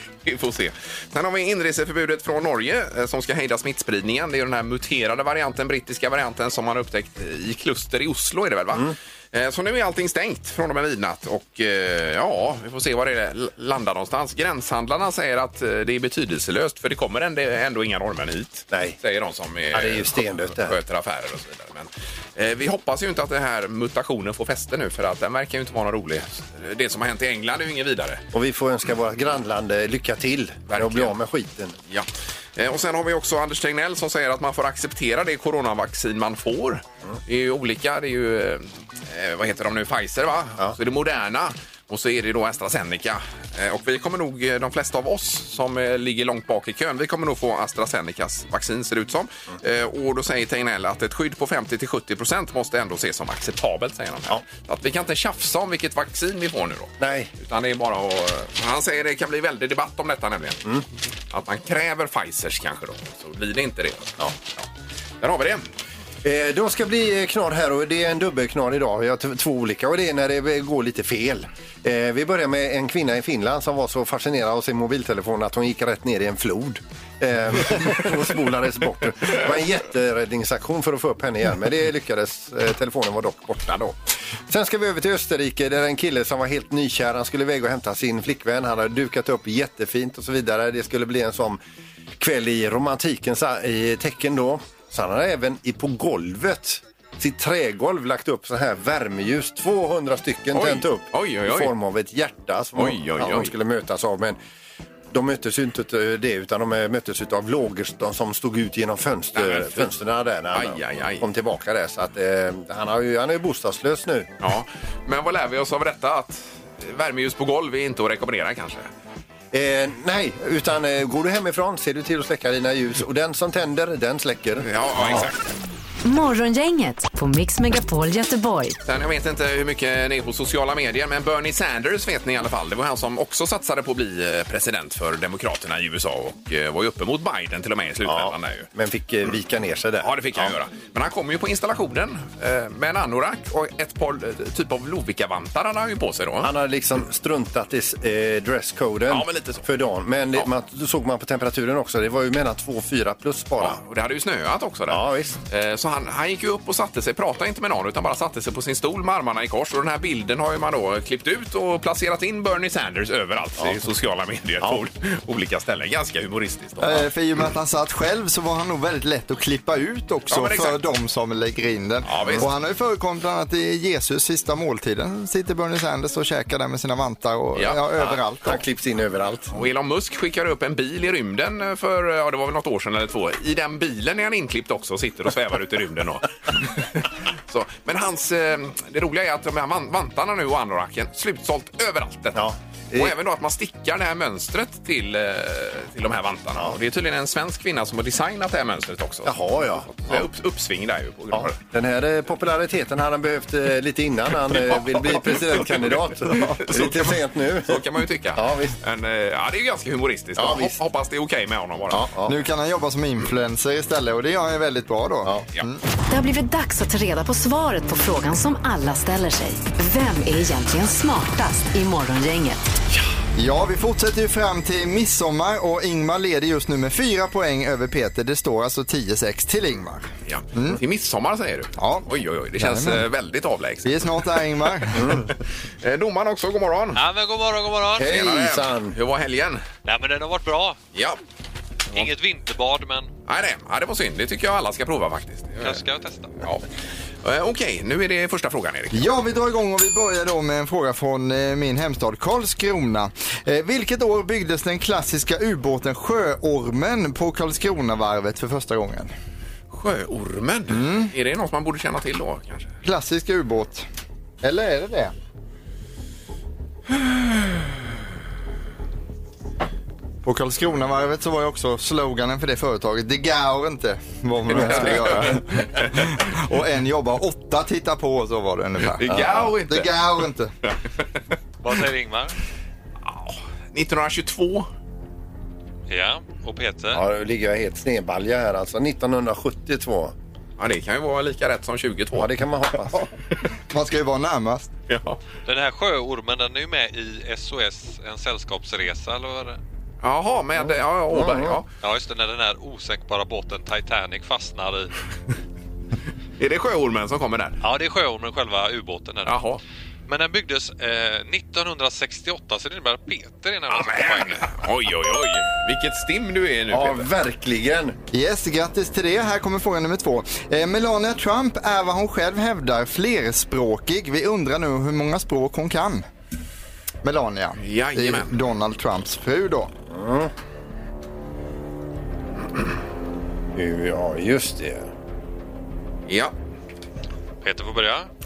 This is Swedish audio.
Vi får se. Sen har vi inreseförbudet från Norge eh, som ska hejda smittspridningen. Det är ju den här muterade varianten, brittiska varianten som man har upptäckt i kluster i Oslo är det väl va? Mm. Eh, Så nu är allting stängt från och med midnatt och eh, ja, vi får se var det l- landar någonstans. Gränshandlarna säger att eh, det är betydelselöst för det kommer ändå- ändå inga norrmän hit. Nej. Säger de som är, Ja, det är ju stendött det här. sköter affärer och så vidare. Men, eh, vi hoppas ju inte att den här mutationen får fäste nu för att den verkar ju inte vara någon rolig. Det som har hänt i England är ju inget vidare. Och vi får önska våra grannland eh, lycka till med att bli Verkligen. av med skiten. Ja. Eh, Och sen har vi också Anders Tegnell som säger att man får acceptera det coronavaccin man får. Det är ju olika. Det är ju, eh, vad heter de nu, Pfizer va? Ja. Så är det Moderna och så är det då AstraZeneca. Eh, Och vi kommer nog, eh, de flesta av oss som eh, ligger långt bak i kön, vi kommer nog få AstraZenecas vaccin ser det ut som. Eh, Och då säger Tegnell att ett skydd på 50-70% måste ändå ses som acceptabelt säger de. här. Så Att vi kan inte tjafsa om vilket vaccin vi får nu då. Nej, Utan det är bara att, eh, Han säger det kan bli väldig debatt om detta nämligen. Att man kräver Pfizers kanske då. Så blir det inte det. Ja. Där har vi det. Eh, De ska bli eh, knorr här och det är en dubbelknorr idag. Jag har t- två olika och det är när det går lite fel. Eh, Vi börjar med en kvinna i Finland som var så fascinerad av sin mobiltelefon att hon gick rätt ner i en flod. Eh, och spolades bort. Det var en jätteräddningsaktion för att få upp henne igen men det lyckades. Eh, Telefonen var dock borta då. Sen ska vi över till Österrike där en kille som var helt nykär han skulle iväg och hämta sin flickvän. Han hade dukat upp jättefint och så vidare. Det skulle bli en sån kväll i romantikens a- i tecken då. Så han har även i, på golvet, sitt trägolv, lagt upp så här värmeljus. 200 stycken Oj. tänt upp Oj, oj, oj. i form av ett hjärta som Oj, oj, Ja, oj. de skulle mötas av. Men de möttes ju inte av det utan de eh, möttes av lågor de som stod ut genom Nej, fönster, men fy. fönstren där när han Aj, aj, aj. kom tillbaka där. Så att, eh, han, har ju, han är ju bostadslös nu. Ja. Men vad lär vi oss av detta? Att värmeljus på golv är inte att rekommendera kanske. Eh, nej, utan eh, går du hemifrån ser du till att släcka dina ljus och den som tänder, den släcker. Ja, ja, exakt. Morgongänget på Mix Megapol Göteborg. Sen, jag vet inte hur mycket ni är på sociala medier, men Bernie Sanders vet ni i alla fall. Det var han som också satsade på att bli eh, president för Demokraterna i USA och eh, var ju uppemot Biden till och med i slutändan. där ju. men fick eh, vika ner sig där. Ja, det fick han göra. Men han kom ju på installationen eh, med en anorak och ett par eh, typ av Lovikkavantar hade han ju på sig då. Han har liksom struntat i eh, dresscoden Ja, men lite så. för dagen. Men det, Ja. man, då såg man på temperaturen också, det var ju mellan 2 och 4 plus bara. Ja, och det hade ju snöat också där. Ja, visst. Eh, Så han, han gick ju upp och satte sig, pratade inte med någon utan bara satte sig på sin stol med armarna i kors. Och den här bilden har ju man då klippt ut och placerat in Bernie Sanders överallt i sociala medier på ol- olika ställen. Ganska humoristiskt. Då. Eh, För i och med att han satt själv så var han nog väldigt lätt att klippa ut också Ja, men för exakt. de som lägger in den. Ja, visst. och han har ju förekommit bland annat i Jesus sista måltiden. Sitter Bernie Sanders och käkar där med sina vantar och Ja. ja. överallt. Han klipps in överallt. Och Elon Musk skickade upp en bil i rymden eh, för, ja det var väl något år sedan eller två. I den bilen är han inklippt också och sitter och svävar ut i rymden. då. Så, men hans, eh, det roliga är att de här van- vantarna nu och anoraken slutsålt överallt detta. Ja. Eh. Och även då att man stickar det här mönstret till, eh, till de här vantarna. Och det är tydligen en svensk kvinna som har designat det här mönstret också. Jaha, ja. Det är upp, uppsving där ju på grund av Ja, det. den här eh, populariteten hade han behövt eh, lite innan han eh, vill bli presidentkandidat. lite sent nu. Så kan man ju tycka. Ja, visst. Men eh, ja, det är ju ganska humoristiskt. Ja, Hop- visst. Hoppas det är okej med honom bara. Ja, ja. Nu kan han jobba som influencer istället och det gör han ju väldigt bra då. Ja. Mm. Ja. Det har blivit dags att ta reda på svaret på frågan som alla ställer sig. Vem är egentligen smartast i Morgongänget? Ja, vi fortsätter ju fram till midsommar och Ingmar leder just nu med fyra poäng över Peter. Det står alltså 10-6 till Ingmar. Ja. Till midsommar säger du? Mm. Ja. Oj, oj, oj. Det känns Jajamän. eh, väldigt avlägset. Vi är snart där Ingmar. Eh, Domaren också, god morgon. Ja, men god morgon, god morgon. Hej. Tjenare. Hejsan. Hur var helgen? Nej, men den har varit bra. Ja. Inget vinterbad, men Nej, nej. Ja, det var synd. Det tycker jag alla ska prova faktiskt. jag ska testa. Ja. Eh, Okej, nu är det första frågan, Erik. Ja, vi drar igång och vi börjar då med en fråga från eh, min hemstad Karlskrona. Eh, Vilket år byggdes den klassiska ubåten Sjöormen på Karlskronavarvet för första gången? Sjöormen. Mm. Är det något man borde känna till då, kanske? Klassisk ubåt. Eller är det det? På Karlskronavarvet så var ju också sloganen för det företaget, det går inte vad man än skulle göra. Och en jobbar åtta tittar på, så var det ungefär. Det går inte. Det går inte. Vad säger Ingmar? 1922. Ja, och Peter? Ja, då ligger jag helt snedbalja här alltså. 1972. Ja, det kan ju vara lika rätt som 22. Ja, det kan man hoppas. Man ska ju vara närmast. ja. Den här sjöormen, den är ju med i SOS, en sällskapsresa, eller vad är det? Jaha, med ja, Åberg, ja. Ja, just det, när den här osänkbara båten Titanic fastnar i. Är det Sjöormen som kommer där? Ja, det är sjöormen, själva ubåten. Där. Jaha. Men den byggdes eh, 1968, så det innebär att Peter är närmast på Amen. poängen. Oj, oj, oj. Vilket stim du är nu, Ja, Peter. verkligen. Yes, grattis till det. Här kommer fråga nummer två. Eh, Melania Trump är vad hon själv hävdar flerspråkig. Vi undrar nu hur många språk hon kan. Melania. Jajamän. Det är Donald Trumps fru då. Ja, just det. Ja. Peter får börja.